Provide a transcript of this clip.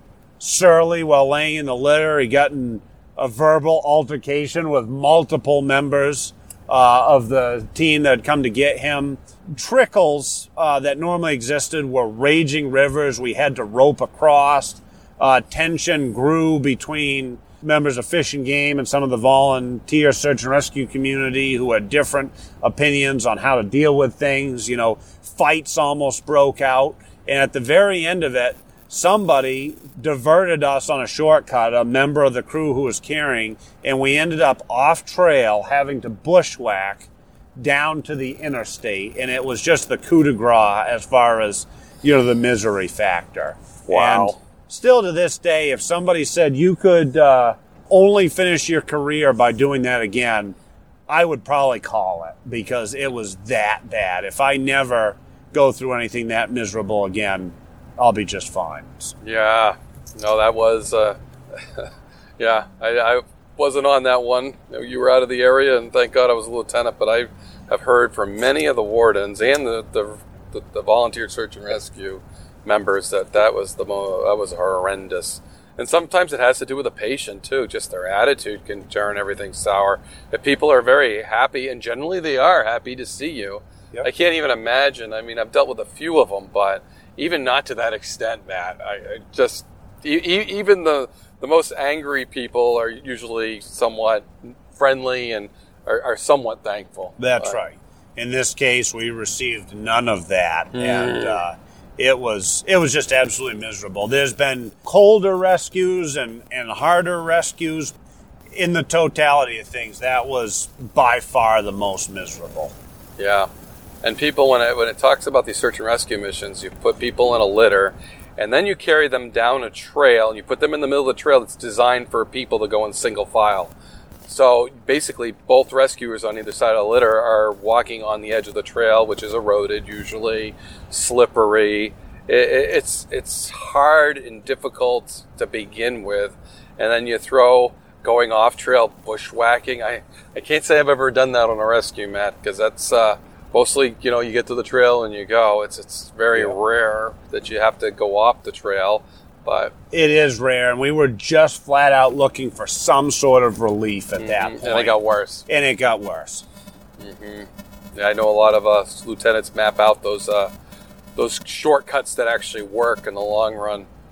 surly while laying in the litter. He got in a verbal altercation with multiple members uh, of the team that had come to get him. Trickles uh, that normally existed were raging rivers we had to rope across. Uh, tension grew between members of Fish and Game and some of the volunteer search and rescue community who had different opinions on how to deal with things. You know, fights almost broke out. And at the very end of it, somebody diverted us on a shortcut, a member of the crew who was carrying, and we ended up off trail having to bushwhack down to the interstate. And it was just the coup de grace as far as, you know, the misery factor. Wow. And still to this day, if somebody said you could uh, only finish your career by doing that again, I would probably call it because it was that bad. If I never go through anything that miserable again, I'll be just fine. Yeah, no, that was, uh, yeah, I, I wasn't on that one. You, were out of the area, and thank God I was a lieutenant. But I have heard from many of the wardens and the the, the, the volunteer search and rescue members that that was the mo- that was horrendous. And sometimes it has to do with the patient too. Just their attitude can turn everything sour. If people are very happy, and generally they are happy to see you, Yep. I can't even imagine. I mean, I've dealt with a few of them, but even not to that extent, Matt. I, I just e- e- even the the most angry people are usually somewhat friendly and are, are somewhat thankful. That's But- right. In this case, we received none of that, and uh, it was it was just absolutely miserable. There's been colder rescues and and harder rescues. In the totality of things, that was by far the most miserable. Yeah, and people when it when it talks about these search and rescue missions, you put people in a litter, and then you carry them down a trail, and you put them in the middle of the trail that's designed for people to go in single file. So basically, both rescuers on either side of the litter are walking on the edge of the trail, which is eroded, usually slippery. It, it- it's it's hard and difficult to begin with, and then you throw going off trail bushwhacking. I I can't say I've ever done that on a rescue, Matt, because that's uh, mostly, you know, you get to the trail and you go. It's it's very Yeah. rare that you have to go off the trail, but It is rare, and we were just flat out looking for some sort of relief at that point. Mm-hmm. and it got worse. And it got worse. Yeah, I know a lot of uh, lieutenants map out those uh, those shortcuts that actually work in the long run.